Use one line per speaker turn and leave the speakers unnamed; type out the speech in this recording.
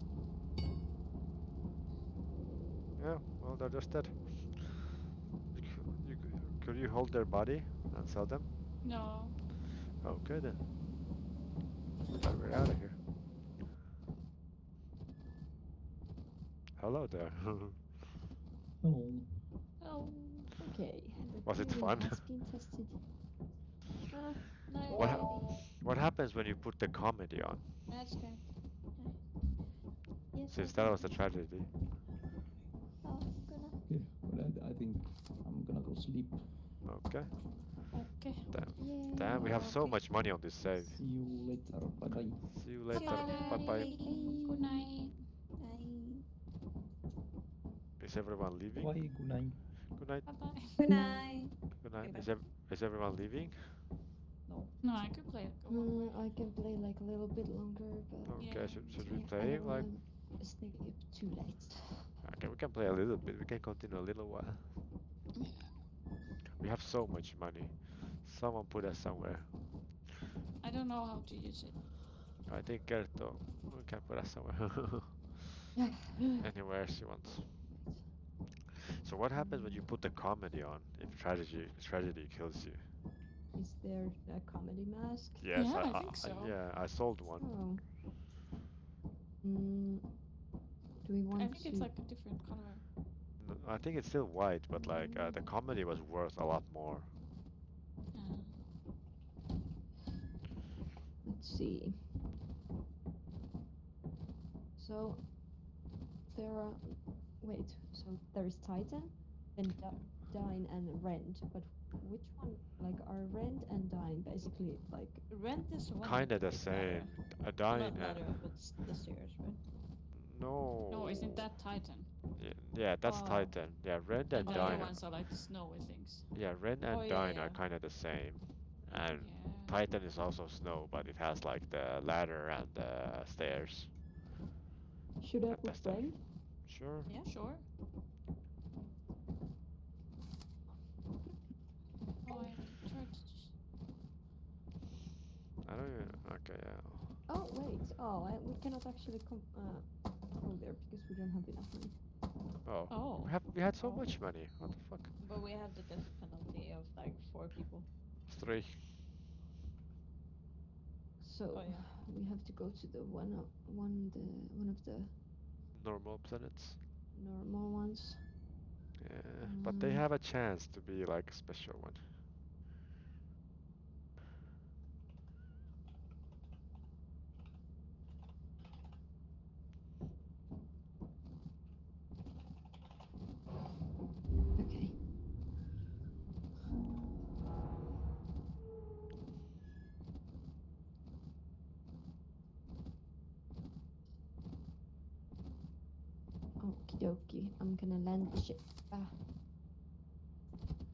Yeah, well they're just dead. You, you, could you hold their body and sell them?
No.
Okay then. Then we're out of here. Hello there.
Oh,
Oh.
Okay. the
Was it fun?
Has been tested.
Uh, no,
What hap-
already.
what happens when you put the comedy on?
That's good.
Yes,
Since that was a tragedy.
Oh, gonna.
okay. But I, I think I'm gonna go sleep.
Okay.
Okay.
Damn.
Yeah.
Damn, we have so
Okay.
much money on this save.
See you later. Bye bye.
See you later.
Bye.
Bye bye.
Good night.
Is everyone leaving?
Bye. Good night.
Good night.
Bye bye.
Good night.
Good night. Is, ev- is everyone leaving?
No.
No, I could play it. Go on.
Mm, I can play like a little bit longer, but
Okay,
Yeah.
should, should we
I- I
play
don't
like?
wanna stay up too late.
Okay, we can play a little bit. We can continue a little while. We have so much money. Someone put us somewhere.
I don't know how to use it.
I think Gerto can put us somewhere. Anywhere she wants. So what happens when you put the comedy on if tragedy tragedy kills you?
Is there a comedy mask?
Yes,
Yeah, I
I,
think so.
yeah, I sold one.
Oh. Mm, do we want
I think
to?
it's like a different color.
N- I think it's still white, but like uh, the comedy was worth a lot more.
Uh,
Let's see. So there are. Wait. So there's Titan, then Di- Dine and Rend. But which one? Like are Rend and Dine basically like?
Rend is one.
Kinda the same. A
Not
dine. uh,
ladder, but s- the stairs, right?
no.
no, isn't that Titan?
Yeah, yeah that's
Oh.
Titan. Yeah, Rend and
And the other ones are like snowy things.
Yeah, Rend and
Oh, yeah,
Dine
yeah.
are kind of the same. And
Yeah.
Titan is also snow, but it has like the ladder and the stairs.
Should I
That-
put
that's? Sure.
Yeah, sure. Oh, I tried to just...
I don't even. Okay, yeah.
Oh wait. Oh, I, we cannot actually come uh, go there because we don't have enough money.
Oh.
Oh.
We have we had so
Oh.
much money. What the fuck?
But we have the death penalty of like four people.
Three.
So
Oh, yeah.
we have to go to the one of one the one of the
Normal planets.
normal ones.
Yeah. But they
Mm.
have a chance to be like a special one.
Okay. Okie dokie. I'm gonna land the ship. Ah.